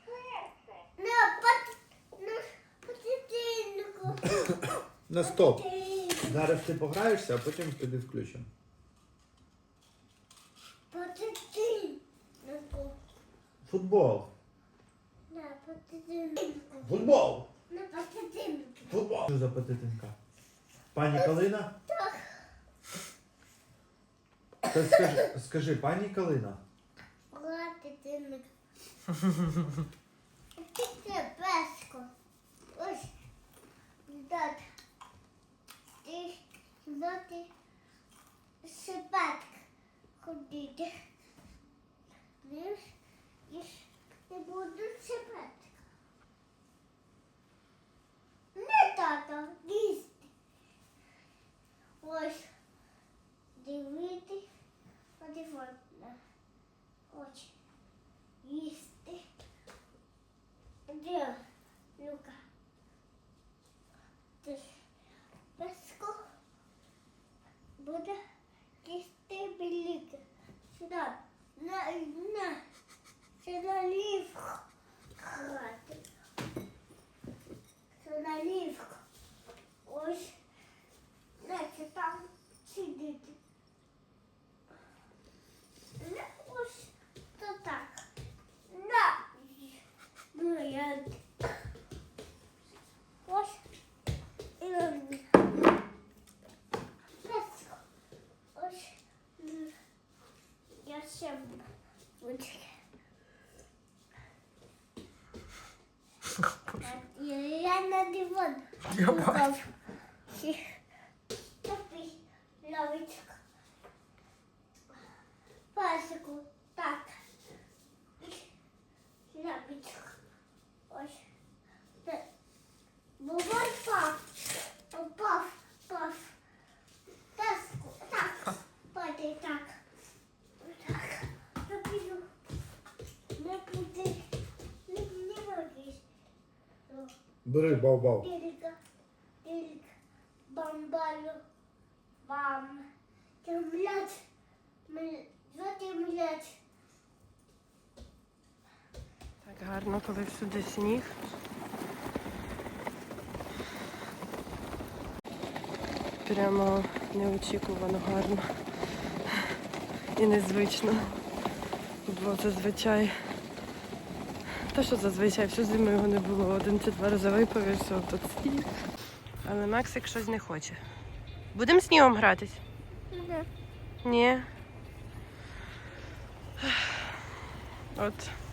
На пат... На патітинку. На стоп. Зараз ти пограєшся, а потім тобі включимо. Футбол. На патітинку. Футбол! На патітинку. Футбол! Що за патетинка? Пані Калина? Так. Та скажи, скажи, пані Калина. Патітинку. Це песко. Ось. Так. Ти знати шипатка ходити. Ж не буду шипатка. Не тато, їсти. Ось. Дивити, подивати на очі. Їсти. Де, Люка? Ти ж песко буде їсти біліки. Сюди. На, на. Лівку. Хати. Сюди лівку. Ось. Наче там сидіти. Ось то так. На. Ну, я... Ось. І он. Ось. Я ще буду. Я на диван. Я бачу. Топи, лавочка. Пасику, так. Лавочка. Ось. Та- Бувай пав. Пав, пав. Таску, так. Падай так. Так. Топію. Не буде. Не, не можеш. Бери бау-бау. Тільки, тільки, бамбалю, бам. Темлять, затемлять. Так гарно, коли всюди сніг. Прямо неочікувано гарно і незвично. Бо зазвичай. Та що зазвичай, всю зиму його не було. Один чи два рази випав що тут сніг. Але Максик щось не хоче. Будемо снігом гратись? Ні. От